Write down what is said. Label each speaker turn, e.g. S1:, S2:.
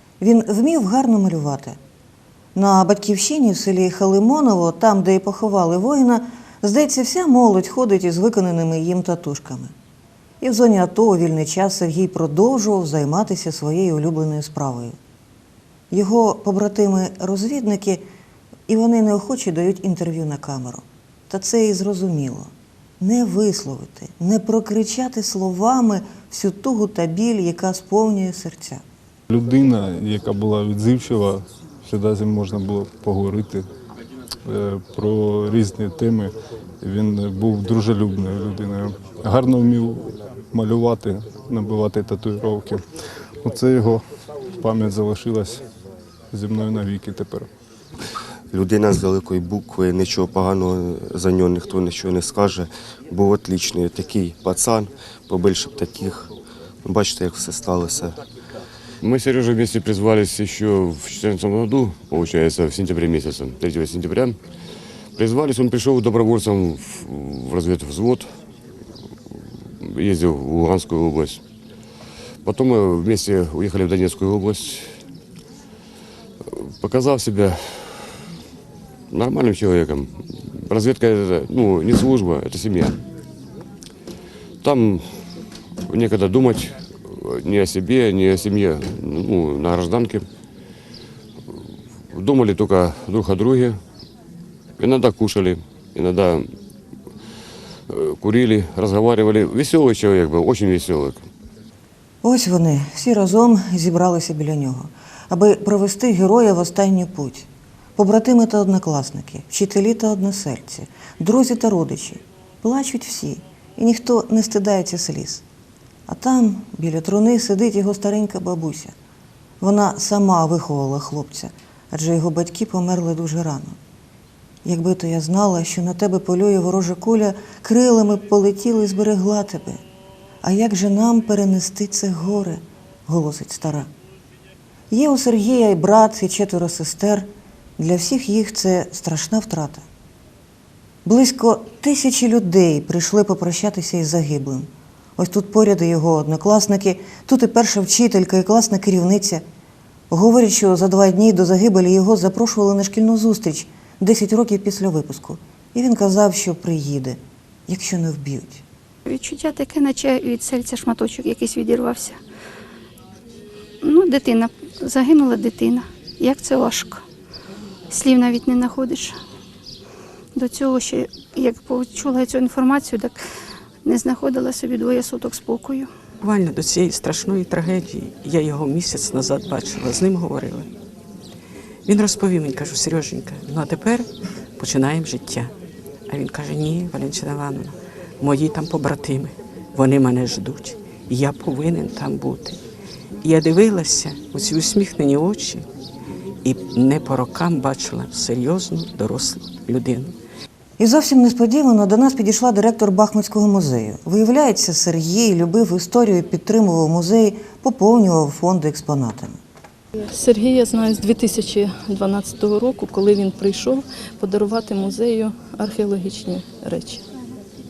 S1: Він вмів гарно малювати. На батьківщині в селі Халимоново, там, де й поховали воїна, здається, вся молодь ходить із виконаними їм татушками. І в зоні АТО у вільний час Сергій продовжував займатися своєю улюбленою справою. Його побратими-розвідники, і вони неохоче дають інтерв'ю на камеру. Та це і зрозуміло. Не висловити, не прокричати словами всю тугу та біль, яка сповнює серця.
S2: Людина, яка була відзивчива, завжди з ним можна було поговорити е, про різні теми. Він був дружелюбною людиною. Гарно вмів малювати, набивати татуїровки. Оце його пам'ять залишилась зі мною навіки тепер.
S3: Людина з великої букви, нічого поганого за нього ніхто нічого не скаже. Був отлічний такий пацан, побільше б таких. Ну, Бачите, як все сталося.
S4: Мы с Сережей вместе призвались еще в 2014 году, получается, в сентябре месяце, 3 сентября. Призвались, он пришел добровольцем в, разведвзвод, ездил в Луганскую область. Потом мы вместе уехали в Донецкую область, показав себя нормальным человеком. Разведка это ну, не служба, это семья. Там некогда думать э, не о себе, не о семье, ну, на гражданке. Думали только друг о друге. Иногда кушали, иногда э, курили, разговаривали. Веселий чоловік був, очень веселий.
S1: Ось вони всі разом зібралися біля нього, аби провести героя в останній путь. Побратими та однокласники, вчителі та односельці, друзі та родичі. Плачуть всі, і ніхто не стидається сліз. А там, біля труни, сидить його старенька бабуся. Вона сама виховала хлопця, адже його батьки померли дуже рано. Якби то я знала, що на тебе полює ворожа куля, крилами полетіла і зберегла тебе. А як же нам перенести це горе? голосить стара. Є у Сергія і брат, і четверо сестер. Для всіх їх це страшна втрата. Близько тисячі людей прийшли попрощатися із загиблим. Ось тут поряд його однокласники, тут і перша вчителька, і класна керівниця. Говорять, що за два дні до загибелі його запрошували на шкільну зустріч 10 років після випуску. І він казав, що приїде, якщо не вб'ють.
S5: Відчуття таке, наче від серця шматочок якийсь відірвався. Ну, дитина, загинула дитина. Як це важко. Слів навіть не знаходиш. До цього ще, як почула цю інформацію, так не знаходила собі двоє суток спокою.
S6: Буквально до цієї страшної трагедії я його місяць назад бачила, з ним говорила. Він розповів мені, кажу, Сереженька, ну а тепер починаємо життя. А він каже: Ні, Валентина Івановна, мої там побратими, вони мене ждуть. І я повинен там бути. І я дивилася у ці усміхнені очі і не по рокам бачила серйозну дорослу людину.
S1: І зовсім несподівано до нас підійшла директор Бахмутського музею. Виявляється, Сергій любив історію, підтримував музей, поповнював фонди експонатами.
S7: Сергія знаю з 2012 року, коли він прийшов подарувати музею археологічні речі.